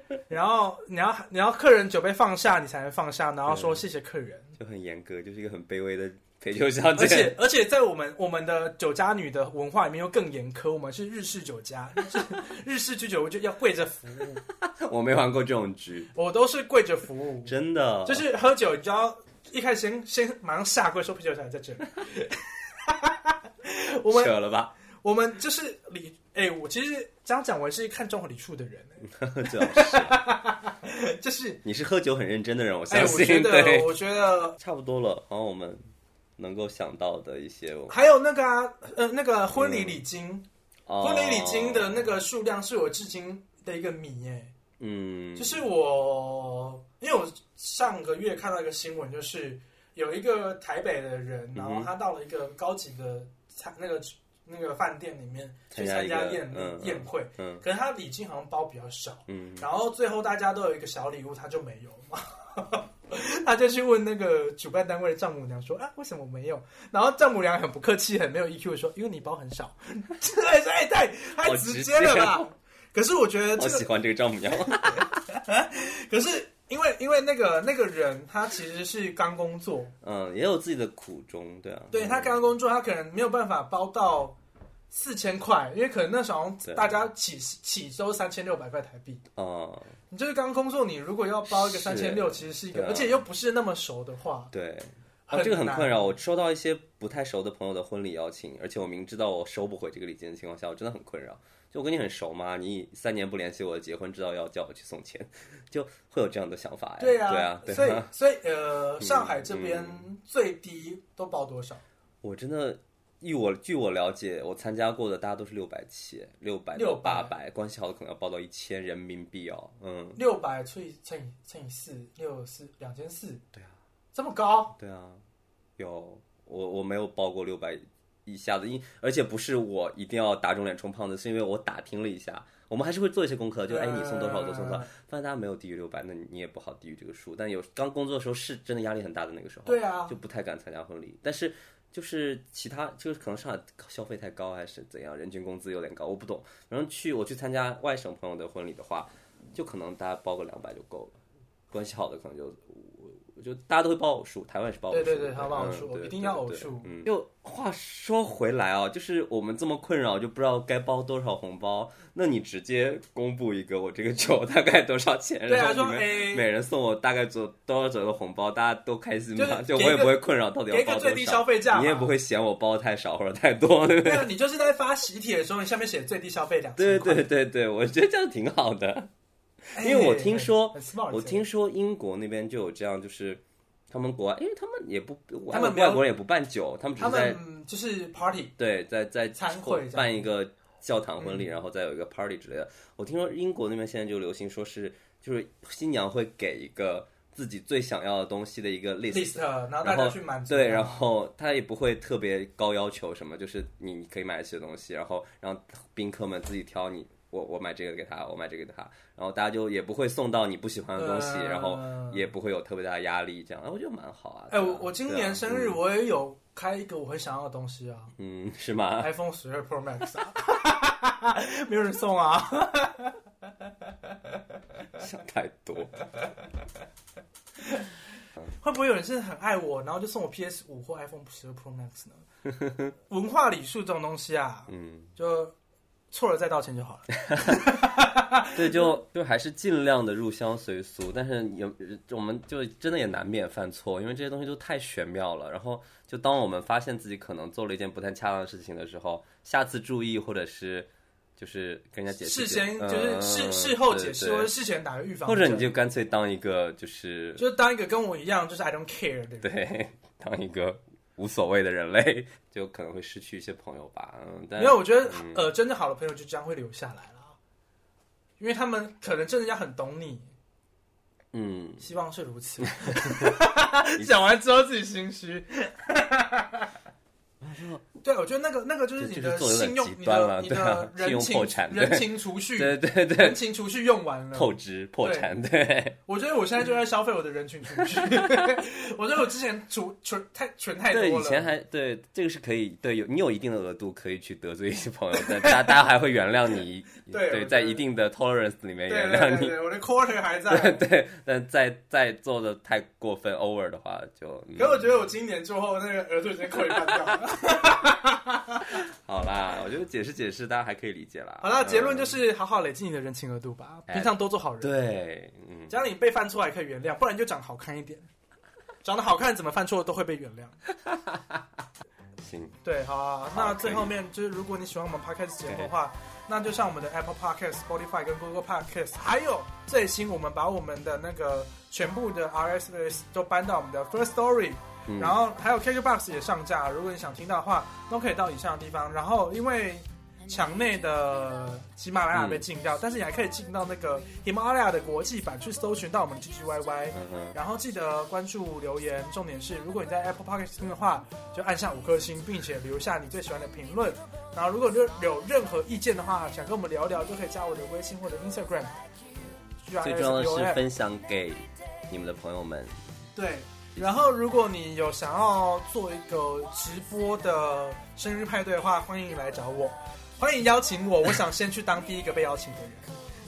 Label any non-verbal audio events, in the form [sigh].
然后你要你要客人酒杯放下，你才能放下，然后说谢谢客人。就很严格，就是一个很卑微的陪酒小姐。而且而且在我们我们的酒家女的文化里面又更严苛，我们是日式酒家，日式 [laughs] 日式居酒屋就要跪着服务，我没玩过这种局，我都是跪着服务，真的。就是喝酒你就要一开始先先马上下跪说啤酒小姐在这里。 [laughs] 我们扯了吧？ [laughs] 我们就是李，哎、我其实这样讲，我是看中和李处的人、欸这倒是哎就是，你是喝酒很认真的人，我哎、相我信。觉对得，，我觉得 [laughs] 差不多了。然后我们能够想到的一些，我还有那个啊，呃，那个婚礼礼金，哦 [laughs] 婚礼礼金的那，个数量是我至今的一个谜、哎，嗯，就是我，因为我上个月看到一个新闻，就是有一个台北的嗯人，然后他到了一个高级的餐那个那个饭店里面去参加参一加个宴嗯嗯宴会，嗯可是他礼金好像包比较少。嗯，然后最后大家都有一个小礼物，他就没有嘛。 [laughs] 他就去问那个主办单位的丈母娘说：“啊，为什么没有？”然后丈母娘很不客气，很没有 EQ 地说：“因为你包很少。” [laughs] 对对对，太好直直接了接哦吧？可是我觉得我这个哦喜欢这个丈母 [laughs] 娘。可是因为因为那个那个人他其实是刚工作，嗯，也有自己的苦衷，对啊。对他嗯刚工作，他可能没有办法包到四千块，因为可能那时候对大家起起周三千六百块台币。哦，你就是刚工作，你如果要包一个是三千六，其实是一个，对啊而且又不是那么熟的话，对。很啊，这个很难困扰。我收到一些不太熟的朋友的婚礼邀请，而且我明知道我收不回这个礼金的情况下，我真的很困扰。就我跟你很熟嘛，你三年不联系我，结婚知道要叫我去送钱， [laughs] 就会有这样的想法呀。对呀、对啊，对所以啊所以呃，上海这边嗯最低都包多少？我真的，以我据我了解，我参加过的大家都是六百起，六百到600八百，关系好的可能要报到一千人民币哦。嗯，六百除以乘以乘以四，六四两千四，对啊，这么高，对啊，有我我没有报过六百以下的，因而且不是我一定要打肿脸充胖子，是因为我打听了一下，我们还是会做一些功课，就哎你送多少我都送多少，嗯发现大家没有低于六百，那你也不好低于这个数。但有刚工作的时候是真的压力很大的那个时候，对啊就不太敢参加婚礼，但是。就是其他，就是可能上海消费太高还是怎样，人均工资有点高，我不懂。然后去我去参加外省朋友的婚礼的话，就可能大家包个两百就够了，关系好的可能就我就大家都会报偶数，台湾也是报偶数，对对对台湾报偶数嗯对一定要偶对对数嗯，又话说回来啊，就是我们这么困扰，就不知道该包多少红包，那你直接公布一个我这个酒大概多少钱，对啊然后说你哎们每人送我大概左多少左右的红包，大家都开心吗？就是就给一个我也不会困扰到底要给一包个多最低消少，费价嘛，你也不会嫌我包太少或者太 [laughs] 多， [laughs] 对不对对？啊，你就是在发喜帖的时候，你下面写最低消费两千对块，对对对，我觉得这样挺好的。哎因为我听说很 smart，我听说英国那边就有这样，就是他们国外，因为他们也不，他们没有外国人也不办酒，他们只他是在们嗯就是 party，对在在餐会嗯这样办一个教堂婚礼，然后再有一个 party 之类的。我听说英国那边现在就流行说是，就是新娘会给一个自己最想要的东西的一个 list， list，然啊呃后大然家后去满足它，对，然后他也不会特别高要求什么，就是你你可以买得起的东西，然后让宾客们自己挑你。我我买这个给他，我买这个给他，然后大家就也不会送到你不喜欢的东西，嗯然后也不会有特别大的压力，这样，哎，我觉得蛮好啊。哎，我对啊我今年生日，对啊我也有开一个我很想要的东西 [laughs] 啊嗯，嗯是吗？ ，iPhone 十二 Pro Max 啊， [laughs] 没有人送 [laughs] 啊。想太多，会不会有人真的很爱我，然后就送我 PS 五 [laughs] 或 iPhone 十二 Pro Max 呢？文化礼数这种东西啊，嗯，就错了再道歉就好了。对，就就还是尽量的入乡随俗，但是也我们就真的也难免犯错，因为这些东西都太玄妙了。然后就当我们发现自己可能做了一件不太恰当的事情的时候，下次注意，或者是就是跟人家解释，事先就是事嗯事后解释，对对或者事前打个预防或针，者你就干脆当一个就是就是当一个跟我一样，就是 I don't care 的人。对，当一个无所谓的人类， [laughs] 就可能会失去一些朋友吧。嗯，但没有，我觉得、呃，真的好的朋友就这样会留下来了，因为他们可能真的要很懂你，嗯，希望是如 [laughs] 此。讲完之后自己心虚。对，我觉得那个那个就是这你这的是做得有点信用，极你端了的你对啊的信人用破情产对人情储蓄，对对对，人情储蓄用完了。透支破产，对，我觉得我现在就在消费我的人情 [laughs] 储蓄。我觉得我之前储存太存太多对，了。以前还对这个是可以，对有你有一定的额度可以去得罪一些朋友，但 [laughs] 大家大家还会原谅你， [laughs] 对我觉得在一定的 tolerance 里面对原对对谅啊你，对，我的 quarter 还在。 [laughs] 对，但再再做的太过分 over 的话，就嗯可我觉得我今年之后那个额度已经扣一半掉 [laughs] 了。好啦，我觉得解释解释，大家还可以理解啦。好了，嗯结论就是好好累积你的人情额度吧，哎平常多做好人。，对，嗯，只要你被犯错还可以原谅，不然就长好看一 [laughs] 点。长得好看怎么犯错都会被原谅。行，对，好啊、好那可以最后面就是，如果你喜欢我们 podcast 节目的话，那就像我们的 Apple Podcast、Spotify 跟 Google Podcast，还有最新我们把我们的那个全部的 RSS 都搬到我们的 First Story，、嗯然后还有 KKBox 也上架。如果你想听到的话，都可以到以上的地方。然后因为墙内的喜马拉雅被禁嗯掉，但是你还可以进到那个喜马拉雅的国际版去搜寻到我们的 GGYY。嗯哼，然后记得关注留言，重点是，如果你在 Apple Podcast 听的话，就按下五颗星，并且留下你最喜欢的评论。然后如果有有任何意见的话，想跟我们聊聊，就可以加我的微信或者 Instagram。最重要的 GRSUN 是分享给你们的朋友们， [laughs] 对。然后，如果你有想要做一个直播的生日派对的话，欢迎来找我，欢迎邀请我。我想先去当第一个被邀请的人。